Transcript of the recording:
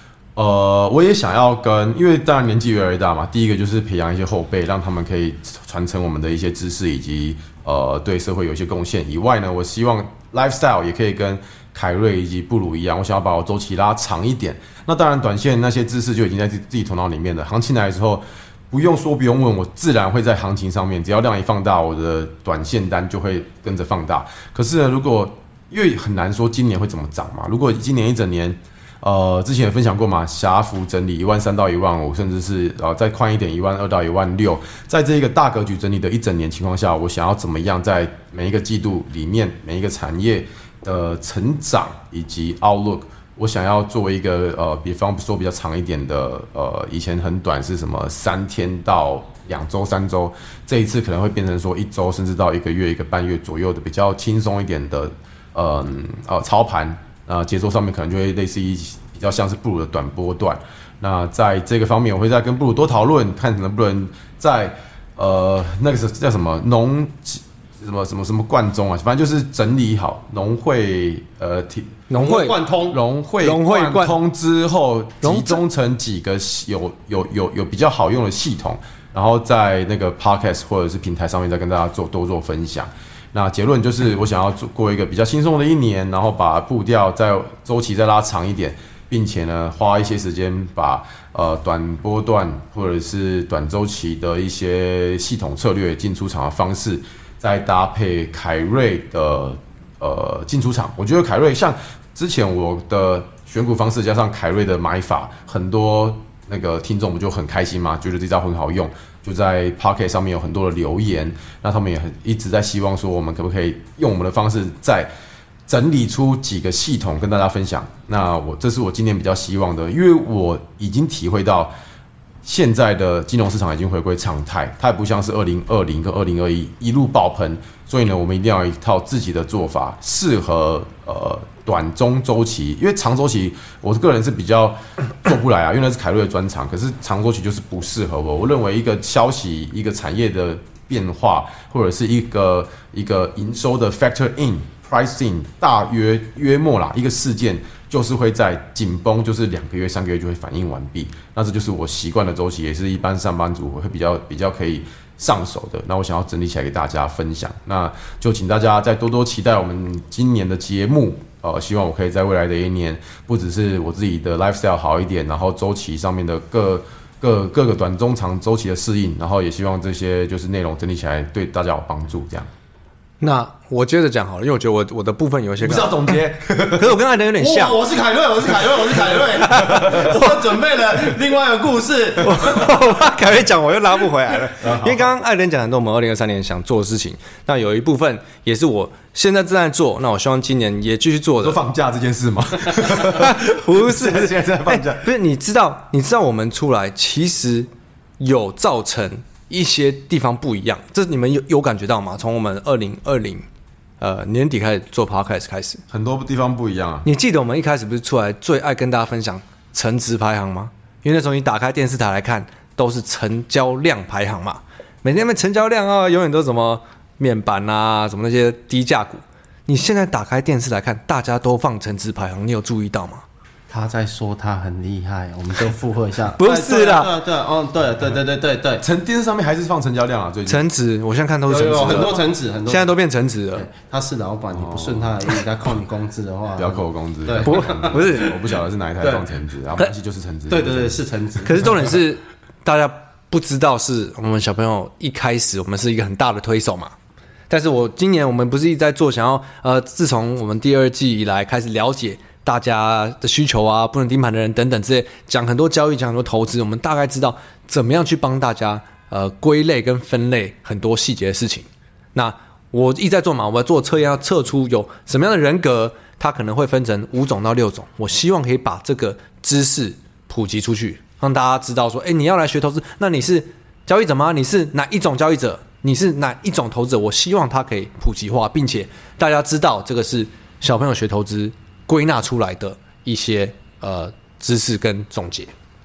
呃，我也想要跟，因为当然年纪越来越大嘛，第一个就是培养一些后辈，让他们可以传承我们的一些知识以及呃对社会有一些贡献。以外呢，我希望 lifestyle 也可以跟凯瑞以及布鲁一样，我想要把我周期拉长一点。那当然，短线那些知识就已经在自自己头脑里面了。行情来的时候，不用说不用问，我自然会在行情上面，只要量一放大，我的短线单就会跟着放大。可是呢，如果因为很难说今年会怎么涨嘛，如果今年一整年。呃，之前也分享过嘛，狭幅整理一万三到一万五，甚至是呃再宽一点一万二到一万六，在这个大格局整理的一整年情况下，我想要怎么样在每一个季度里面每一个产业的成长以及 outlook，我想要作为一个呃，比方说比较长一点的呃，以前很短是什么三天到两周、三周，这一次可能会变成说一周甚至到一个月、一个半月左右的比较轻松一点的嗯呃操盘，呃节奏上面可能就会类似于比较像是布鲁的短波段。那在这个方面，我会再跟布鲁多讨论，看能不能在呃那个是叫什么农什么什么什么冠中啊，反正就是整理好农会呃体农会贯通融会融会贯贯通之后，融集中成几个系有有有有比较好用的系统，然后在那个 podcast 或者是平台上面再跟大家做多做分享。那结论就是，我想要做过一个比较轻松的一年，然后把步调再周期再拉长一点，并且呢，花一些时间把呃短波段或者是短周期的一些系统策略进出场的方式，再搭配凯瑞的呃进出场。我觉得凯瑞像之前我的选股方式加上凯瑞的买法，很多那个听众不就很开心吗？觉得这招很好用，就在 Pocket 上面有很多的留言，那他们也很一直在希望说，我们可不可以用我们的方式在。整理出几个系统跟大家分享，那我这是我今年比较希望的，因为我已经体会到现在的金融市场已经回归常态，它也不像是二零二零跟二零二一一路爆喷，所以呢，我们一定要有一套自己的做法，适合呃短中周期，因为长周期我个人是比较做不来啊，因为那是凯瑞的专长，可是长周期就是不适合我。我认为一个消息、一个产业的变化，或者是一个一个营收的 factor in pricing，大约约莫啦一个事件。就是会在紧绷，就是两个月、三个月就会反应完毕。那这就是我习惯的周期，也是一般上班族会比较比较可以上手的，那我想要整理起来给大家分享。那就请大家再多多期待我们今年的节目。呃，希望我可以在未来的一年，不只是我自己的 lifestyle 好一点，然后周期上面的各各各个短中长周期的适应，然后也希望这些就是内容整理起来对大家有帮助。这样，那我接着讲好了，因为我觉得我我的部分有一些不跟是，要总结。可是我跟艾登有点像我，我是凯瑞，我是凯瑞，我是凯 瑞，我准备了另外一个故事。 我怕凯瑞讲我又拉不回 来了，因为刚刚艾伦讲很多我们二零二三年想做的事情，那有一部分也是我现在正在做，那我希望今年也继续做我说的。放假这件 事吗？不是，还是现在在放假哎不是，你知道，你知道我们出来其实有造成一些地方不一样，这你们有有感觉到吗？从我们二零二零呃年底开始做 podcast 开始，很多地方不一样啊。你记得我们一开始不是出来最爱跟大家分享成值排行吗？因为那时候你打开电视台来看，都是成交量排行嘛，每天那边成交量啊，永远都什么面板啊，什么那些低价股。你现在打开电视来看，大家都放成值排行，你有注意到吗？他在说他很厉害，我们就附和一 下。不是啦对对，对哦，对对对对对对，成电视上面还 是放成交量啊，最近。成值，我现在看都是成有值有很了，多橙子，很多现在都变成值了对。他是老板，你不顺他的意，他扣你工资的话，哦不要扣我工资，对不要扣我工资不是我不晓得是哪一台对放橙子，然后关系就是橙子。对对对，是橙子。可是重点是，大家不知道是我们小朋友一开始我们是一个很大的推手嘛。但是我今年我们不是一直在做，想要呃，自从我们第二季以来开始了解大家的需求啊，不能盯盘的人等等之类，讲很多交易，讲很多投资，我们大概知道怎么样去帮大家呃归类跟分类很多细节的事情。那我一直在做嘛，我要做测验，要测出有什么样的人格，它可能会分成五种到六种。我希望可以把这个知识普及出去，让大家知道说，哎、你要来学投资，那你是交易者吗？你是哪一种交易者？你是哪一种投资者？我希望它可以普及化，并且大家知道这个是小朋友学投资归纳出来的一些呃知识跟总结。